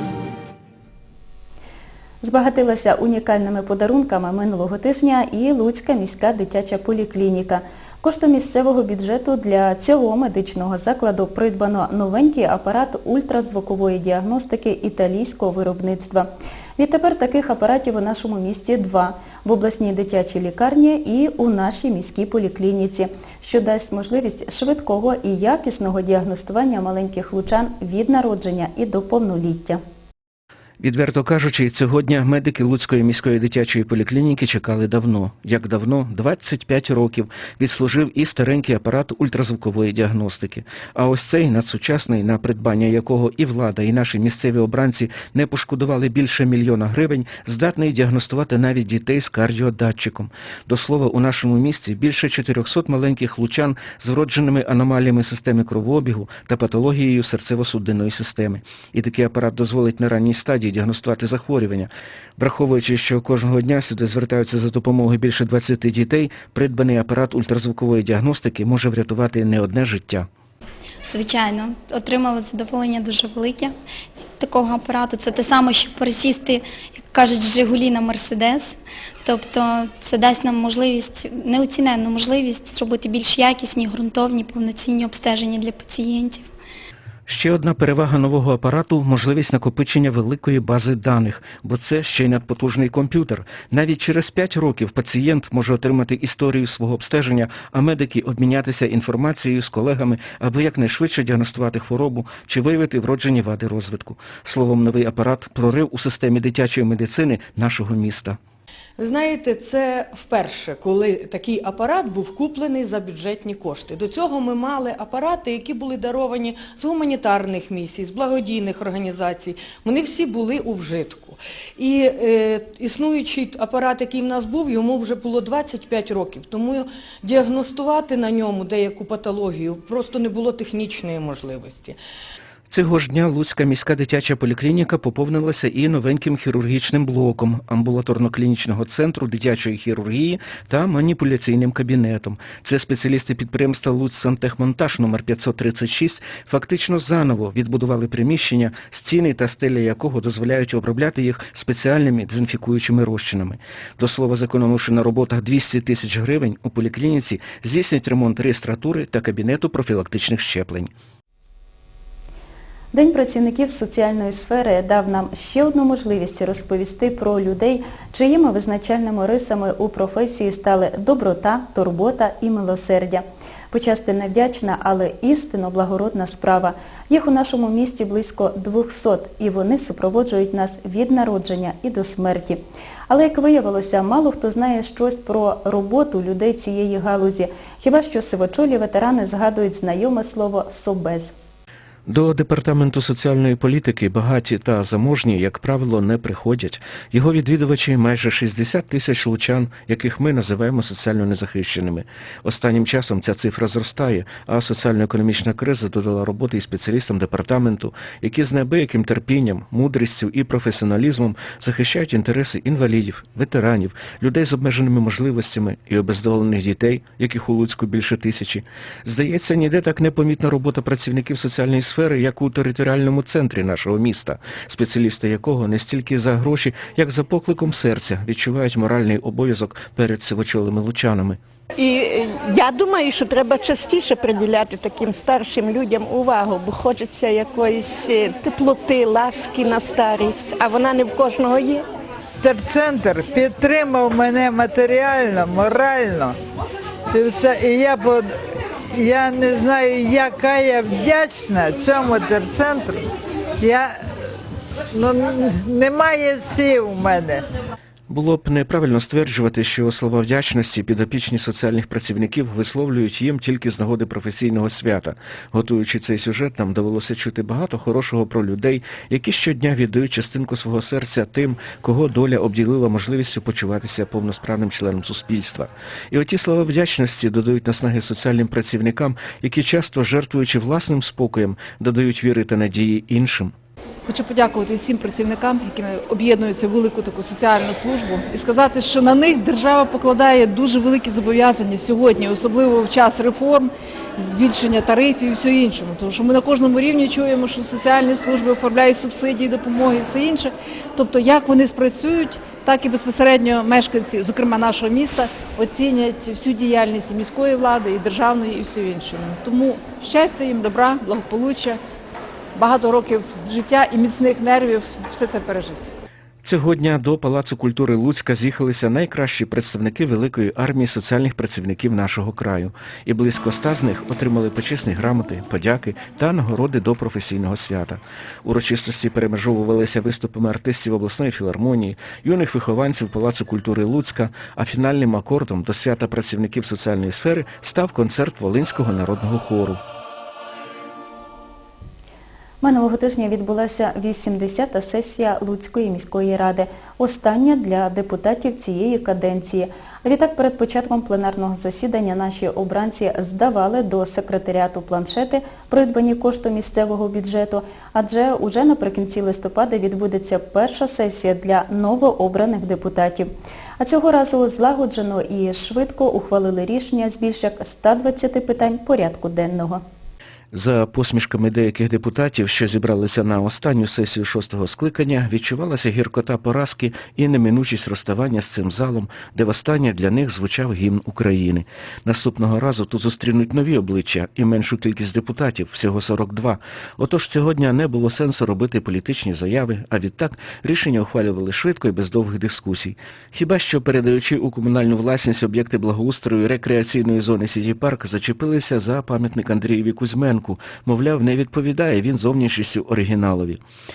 Збагатилася унікальними подарунками минулого тижня і Луцька міська дитяча поліклініка. Коштом місцевого бюджету для цього медичного закладу придбано новенький апарат ультразвукової діагностики італійського виробництва. Відтепер таких апаратів у нашому місті два – в обласній дитячій лікарні і у нашій міській поліклініці, що дасть можливість швидкого і якісного діагностування маленьких лучан від народження і до повноліття. Відверто кажучи, цього дня медики Луцької міської дитячої поліклініки чекали давно. Як давно? 25 років відслужив і старенький апарат ультразвукової діагностики. А ось цей надсучасний, на придбання якого і влада, і наші місцеві обранці не пошкодували більше мільйона гривень, здатний діагностувати навіть дітей з кардіодатчиком. До слова, у нашому місті більше 400 маленьких лучан з вродженими аномаліями системи кровообігу та патологією серцево-судинної системи. І такий апарат дозволить на ранній стадії діагностувати захворювання. Враховуючи, що кожного дня сюди звертаються за допомогою більше 20 дітей, придбаний апарат ультразвукової діагностики може врятувати не одне життя. Звичайно, отримала задоволення дуже велике від такого апарату. Це те саме, що пересісти, як кажуть, з Жигулі на Мерседес. Тобто це дасть нам можливість, неоціненну можливість зробити більш якісні, ґрунтовні, повноцінні обстеження для пацієнтів. Ще одна перевага нового апарату – можливість накопичення великої бази даних, бо це ще й надпотужний комп'ютер. Навіть через 5 років пацієнт може отримати історію свого обстеження, а медики обмінятися інформацією з колегами, аби якнайшвидше діагностувати хворобу чи виявити вроджені вади розвитку. Словом, новий апарат – прорив у системі дитячої медицини нашого міста. Ви знаєте, це вперше, коли такий апарат був куплений за бюджетні кошти. До цього ми мали апарати, які були даровані з гуманітарних місій, з благодійних організацій. Вони всі були у вжитку. І е, існуючий апарат, який в нас був, йому вже було 25 років. Тому діагностувати на ньому деяку патологію просто не було технічної можливості. Цього ж дня Луцька міська дитяча поліклініка поповнилася і новеньким хірургічним блоком амбулаторно-клінічного центру дитячої хірургії та маніпуляційним кабінетом. Це спеціалісти підприємства «Луцьсантехмонтаж» номер 536 фактично заново відбудували приміщення, стіни та стеля якого дозволяють обробляти їх спеціальними дезінфікуючими розчинами. До слова, зекономивши на роботах 200 тисяч гривень, у поліклініці здійснять ремонт реєстратури та кабінету профілактичних щеплень. День працівників соціальної сфери дав нам ще одну можливість розповісти про людей, чиїми визначальними рисами у професії стали доброта, турбота і милосердя. Почасти невдячна, але істинно благородна справа. Їх у нашому місті близько 200, і вони супроводжують нас від народження і до смерті. Але, як виявилося, мало хто знає щось про роботу людей цієї галузі. Хіба що сивочолі ветерани згадують знайоме слово «собез». До Департаменту соціальної політики багаті та заможні, як правило, не приходять. Його відвідувачі майже 60 тисяч лучан, яких ми називаємо соціально незахищеними. Останнім часом ця цифра зростає, а соціально-економічна криза додала роботи і спеціалістам департаменту, які з неабияким терпінням, мудрістю і професіоналізмом захищають інтереси інвалідів, ветеранів, людей з обмеженими можливостями і обездолених дітей, яких у Луцьку більше тисячі. Здається, ніде так непомітна робота працівників соціальної як у територіальному центрі нашого міста, спеціалісти якого не стільки за гроші, як за покликом серця відчувають моральний обов'язок перед сивочолими лучанами. І е, я думаю, що треба частіше приділяти таким старшим людям увагу, бо хочеться якоїсь е, теплоти, ласки на старість, а вона не в кожного є. Терцентр підтримав мене матеріально, морально. І все. І я, под- я не знаю, яка я вдячна цьому терцентру. Я, ну, немає слів у мене. Було б неправильно стверджувати, що слова вдячності підопічні соціальних працівників висловлюють їм тільки з нагоди професійного свята. Готуючи цей сюжет, нам довелося чути багато хорошого про людей, які щодня віддають частинку свого серця тим, кого доля обділила можливістю почуватися повносправним членом суспільства. І оті слова вдячності додають наснаги соціальним працівникам, які часто, жертвуючи власним спокоєм, додають віри та надії іншим. Хочу подякувати всім працівникам, які об'єднуються в велику таку соціальну службу, і сказати, що на них держава покладає дуже великі зобов'язання сьогодні, особливо в час реформ, збільшення тарифів і все іншому. Тому що ми на кожному рівні чуємо, що соціальні служби оформляють субсидії, допомоги і все інше. Тобто, як вони спрацюють, так і безпосередньо мешканці, зокрема нашого міста, оцінять всю діяльність і міської влади, і державної, і всього іншого. Тому щастя їм, добра, благополуччя багато років життя і міцних нервів все це пережити. Цього дня до Палацу культури Луцька з'їхалися найкращі представники великої армії соціальних працівників нашого краю. І близько ста з них отримали почесні грамоти, подяки та нагороди до професійного свята. Урочистості перемежовувалися виступами артистів обласної філармонії, юних вихованців Палацу культури Луцька, а фінальним акордом до свята працівників соціальної сфери став концерт Волинського народного хору. Минулого тижня відбулася 80-та сесія Луцької міської ради, остання для депутатів цієї каденції. Відтак перед початком пленарного засідання наші обранці здавали до секретаріату планшети, придбані коштом місцевого бюджету, адже уже наприкінці листопада відбудеться перша сесія для новообраних депутатів. А цього разу злагоджено і швидко ухвалили рішення з більш як 120 питань порядку денного. За посмішками деяких депутатів, що зібралися на останню сесію шостого скликання, відчувалася гіркота поразки і неминучість розставання з цим залом, де востаннє для них звучав гімн України. Наступного разу тут зустрінуть нові обличчя і меншу кількість депутатів, всього 42. Отож цього дня не було сенсу робити політичні заяви, а відтак рішення ухвалювали швидко і без довгих дискусій. Хіба що, передаючи у комунальну власність об'єкти благоустрою рекреаційної зони Сіті Парк, зачепилися за пам'ятник Андрієві Кузьменку, мовляв, не відповідає він зовнішністю оригіналові.